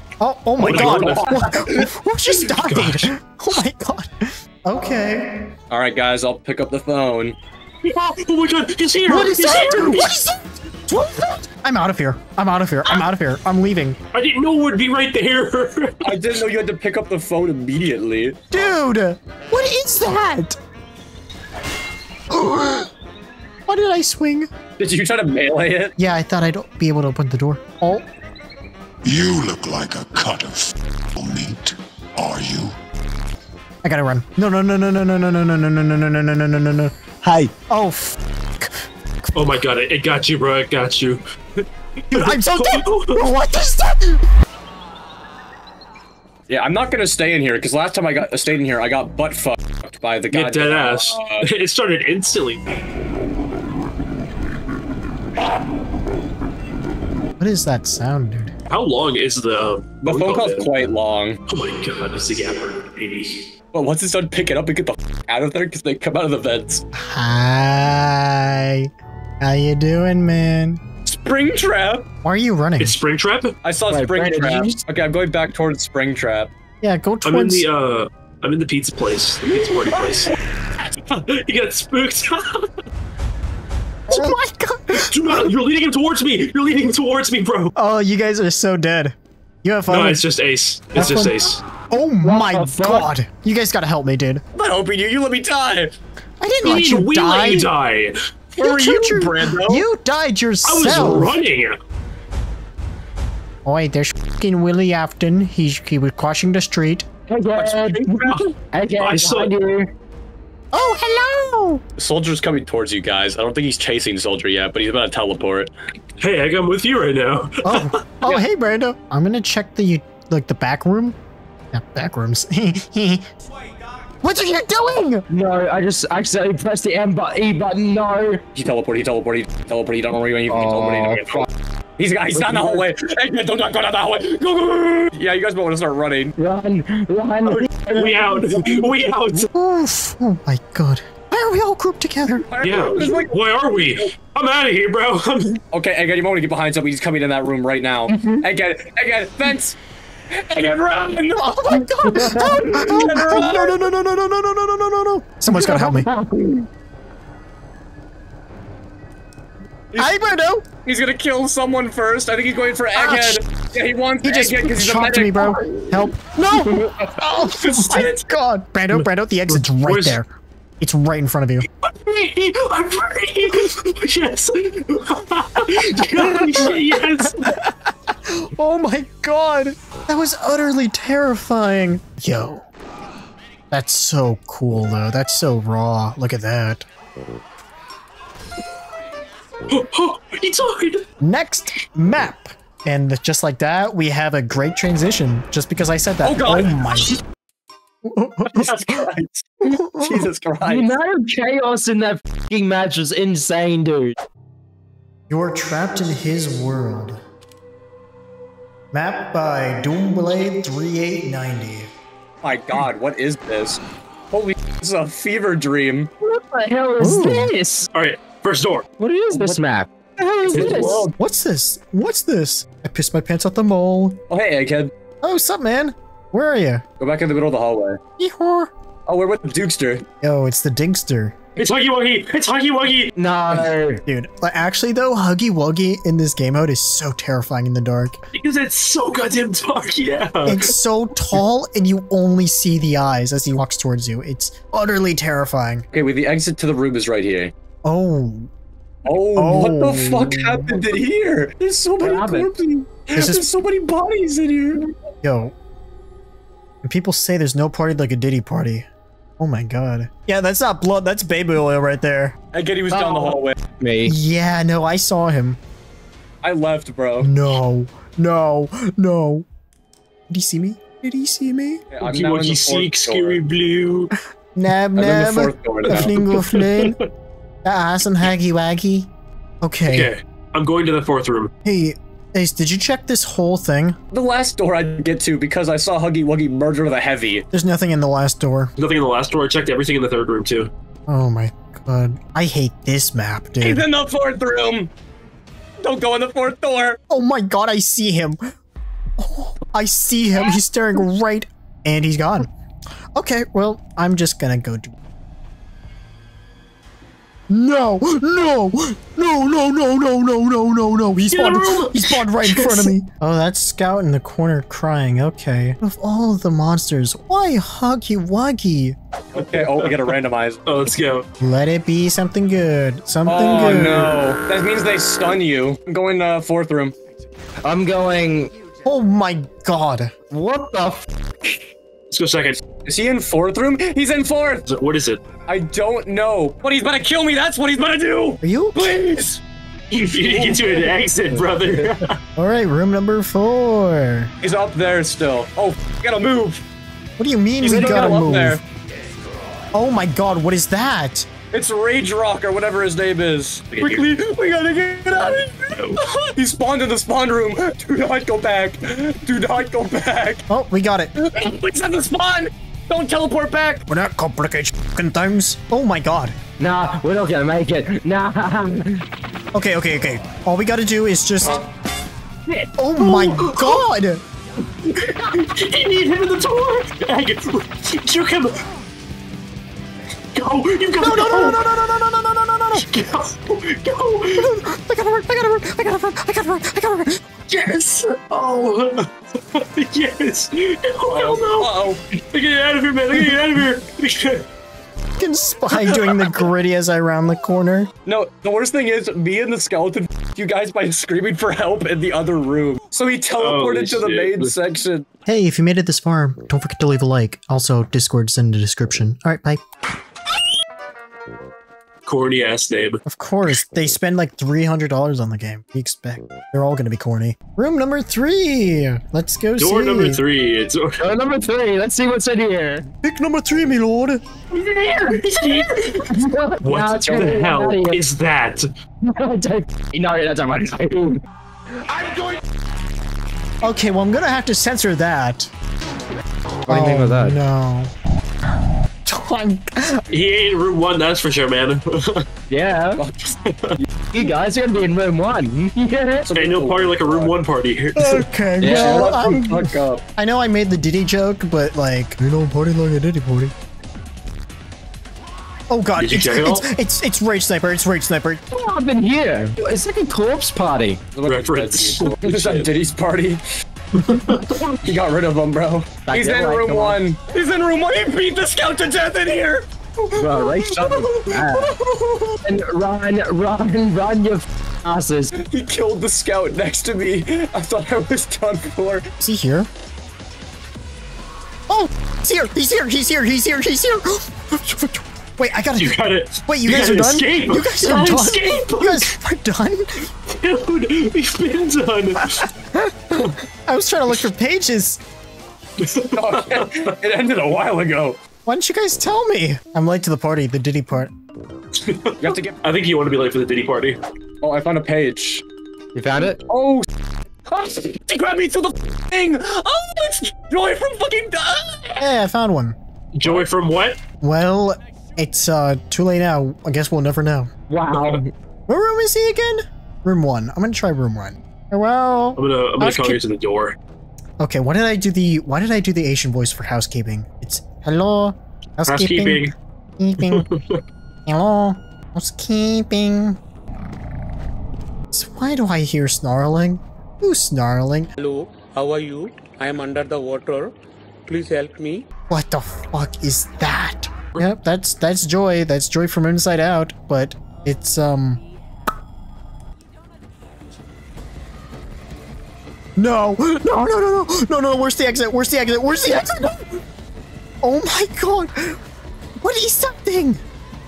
Oh, oh my Oh my god! goodness. Who just died? Gosh. Oh my god. Okay. All right, guys, I'll pick up the phone. Oh, oh my god, he's here! What is he's that? here! What is that? What is that? I'm out of here. I'm out of here. I'm out of here. I'm leaving. I didn't know it would be right there. I didn't know you had to pick up the phone immediately. Dude! What is that? Why did I swing? Did you try to melee it? Yeah, I thought I'd be able to open the door. Oh, You look like a cut of meat, are you? I gotta run. No, no, no, no, no, no, no, no, no, no, no, no, no, no, no, no, no, no. Hi. Oh, f- oh my god, it, it got you, bro. It got you. dude, I'm so dead. What is that? Yeah, I'm not gonna stay in here because last time I got stayed in here, I got butt fucked by the guy. Get dead ass. Uh, it started instantly. What is that sound, dude? How long is the? Um, the phone call's man? quite long. Oh my god, it's is the gapper, baby. But once it's done picking up, we get the f- out of there because they come out of the vents. Hi. How you doing, man? Springtrap. Why are you running? It's Springtrap. I saw Wait, spring Brandon, trap. just- Okay, I'm going back towards Springtrap. yeah, go towards. I'm in the uh, I'm in the pizza place, the pizza party place. you got spooked. oh my god! Do not, you're leading him towards me. You're leading him towards me, bro. Oh, you guys are so dead. You have fun. No, it's just Ace. It's just. Ace. oh my god! You guys gotta help me, dude. I'm not helping you. You let me die. I didn't You let you we die. let you die. Where were killed you, your- Brando? You died yourself. I was running. Oh wait, there's fucking Willie Afton. He's he was crossing the street. Hey, Dad. Hey, Dad. I saw- you. Oh, hello! Soldier's coming towards you guys. I don't think he's chasing Soldier yet, but he's about to teleport. Hey, Egg, I'm with you right now. Oh, oh, hey, Brando. I'm gonna check the like the back room. Yeah, back rooms. what are you doing? No, I just accidentally pressed the M button, E button. No. He teleported, he teleported, he teleported, he don't know where he went, he teleported, he Oh, teleported. He's, he's not in the hallway. Hey, don't, don't go down the hallway. Go, go, go. Yeah, you guys might want to start running. Run, run. We out. We out. Oof. Oh my god. Why are we all grouped together? Yeah. Like- Why are we? I'm out of here, bro. I'm- Okay, Egghead, you might want to get behind somebody. He's coming in that room right now. Egghead, Egghead, fence! Egghead, run! Oh my god! Help! Help! No, no, no, no, no, no, no, no, no, no, no, no, no! Someone's gotta help me. Hi, Brando! He's gonna kill someone first. I think he's going for ah, Egghead. yeah, he wants He just Egghead because he's a chopped me, bro. Help! No! Oh my god! Brando, Brando, the exit's right Where's- there. It's right in front of you. I'm free. Yes. yes. Oh my god! That was utterly terrifying. Yo. That's so cool, though. That's so raw. Look at that. he died. Next map. And just like that, we have a great transition. Just because I said that. Oh, God. Oh, my. Jesus Christ. Jesus The Christ. amount of chaos in that fucking match was insane, dude. You're trapped in his world. Map by Doomblade 3890. My god, what is this? Holy this is a fever dream. What the hell is Ooh. this? All right, first door. What is this map? What the hell is this? What's this? What's this? I pissed my pants at the mole. Oh, hey, Egghead. Oh, sup, man? Where are you? Go back in the middle of the hallway. Yeehaw. Oh, we're with the Dukester. Oh, it's the Dinkster. It's Huggy Wuggy. It's Huggy Wuggy. No. Dude, like, actually though, Huggy Wuggy in this game mode is so terrifying in the dark. Because it's so goddamn dark. Yeah. It's so tall and you only see the eyes as he walks towards you. It's utterly terrifying. Okay, wait, the exit to the room is right here. Oh, Oh, what Oh. the fuck happened in here? There's so many happened? corpses. This is- There's so many bodies in here. yo. When people say there's no party like a Diddy party. Oh my god. Yeah, that's not blood, that's baby oil right there. I get he was down the Oh. hallway. Me. Yeah, no, I saw him. I left, bro. No. No, no. Did he see me? Did he see me? I'm Wookie now in the Seek, fourth door. Scary Blue. Nab I'm in the nab. fourth door now. Flingo flin. Ass and haggy waggy. Okay. Okay, I'm going to the fourth room. Hey, Ace, did you check this whole thing? The last door I'd get to because I saw Huggy Wuggy murder the heavy. There's nothing in the last door. Nothing in the last door. I checked everything in the third room too. Oh my god. I hate this map, dude. He's in the fourth room. Don't go in the fourth door. Oh my god, I see him. Oh, I see him. He's staring right and he's gone. Okay, well, I'm just gonna go do No, no, no, no, no, no, no, no, no, no. He spawned, he spawned right in front of me. Oh, that's Scout in the corner crying. Okay. Of all of the monsters, why Huggy Wuggy? Okay, oh, we gotta randomize. Oh, let's go. Let it be something good. Something Oh good. no. That means they stun you. I'm going uh, fourth room. I'm going. Oh my god. What the? F- Let's go second. Is he in fourth room? He's in fourth. What is it? I don't know. But he's gonna kill me. That's what he's gonna do. Are you? Please. You didn't get to an exit, brother. All right, room number four. He's up there still. Oh, gotta move. What do you mean He's we gotta move? there. Oh my god, what is that? It's Rage Rock or whatever his name is. Okay, Quickly, we gotta get out of here. he spawned in the spawn room. Do not go back. Do not go back. Oh, we got it. He's at the spawn. Don't teleport back. We're not complicated fucking things. Oh my god. nah, we're not gonna make it. Nah. Okay, okay, okay. All we gotta do is just. Oh, oh my god! you need him in the door. I can juke him. Go. You got No, no, no, no, no, no, no, no, no, no, no, no, no, no! Go. Go. I gotta run, I gotta run, I gotta run, I gotta run, I gotta run! Yes. Oh. yes. Oh hell no. Uh-oh. I gotta get out of here, man. I gotta get out of here. Fucking spy doing the gritty as I round the corner. No, the worst thing is me and the skeleton f- you guys by screaming for help in the other room. So he teleported Holy to the shit. main section. Hey, if you made it this far, don't forget to leave a like. Also, Discord's in the description. Alright, bye. Corny ass name. Of course, they spend like $300 on the game. You expect. They're all gonna be corny. Room number three! Let's go Door see. number three. It's Uh, number three. Let's see what's in here. Pick number three, me lord. what Nah, it's gonna the be hell out of here. is that? no, that's not what Okay, well, I'm gonna have to censor that. What do you mean by that? No. I'm- He ain't room one, that's for sure, man. Yeah. you guys are gonna be in room one. yeah. ain't no party like a room one party here. okay, Yeah. well, I'm, fuck up. I know I made the Diddy joke, but like, you know, party like a Diddy party. Oh god, Did it's, it's, it's, it's Rage Sniper, it's Rage Sniper. Oh, I've been here. It's like a corpse party. Reference. Is that Diddy's party? He got rid of him, bro. Back He's in like, room come on. one. He's in room one. He beat the scout to death in here. Bro, right? Shut up. And run, run, run, you f- asses. He killed the scout next to me. I thought I was done for. Is he here? Oh, he's here, he's here, he's here, he's here, he's here. Wait, I gotta. You gotta. Wait, you, guys are gotta done? Escape. You guys are done? Escape. You guys are done? Dude, we've been done. I was trying to look for pages. it ended a while ago. Why didn't you guys tell me? I'm late to the party, the Diddy part. You have to get. I think you want to be late for the Diddy party. Oh, I found a page. You found it? Oh, oh they grabbed me through the thing. Oh, it's Joy from fucking. Hey, I found one. Joy from what? Well, it's uh too late now. I guess we'll never know. Wow. What room is he again? Room one. I'm gonna try room one. Well, I'm gonna. I'm gonna How's come Ki- here to the door. okay. Why did I do the? Why did I do the Asian voice for housekeeping? It's hello, housekeeping. Housekeeping. Hello, housekeeping. So why do I hear snarling? Who's snarling? Hello, how are you? I am under the water. Please help me. What the fuck is that? Yep, that's that's Joy. That's Joy from Inside Out, but it's um No, no, no, no, no, no, no, where's the exit? Where's the exit? Where's the exit? No. Oh my god! What is something?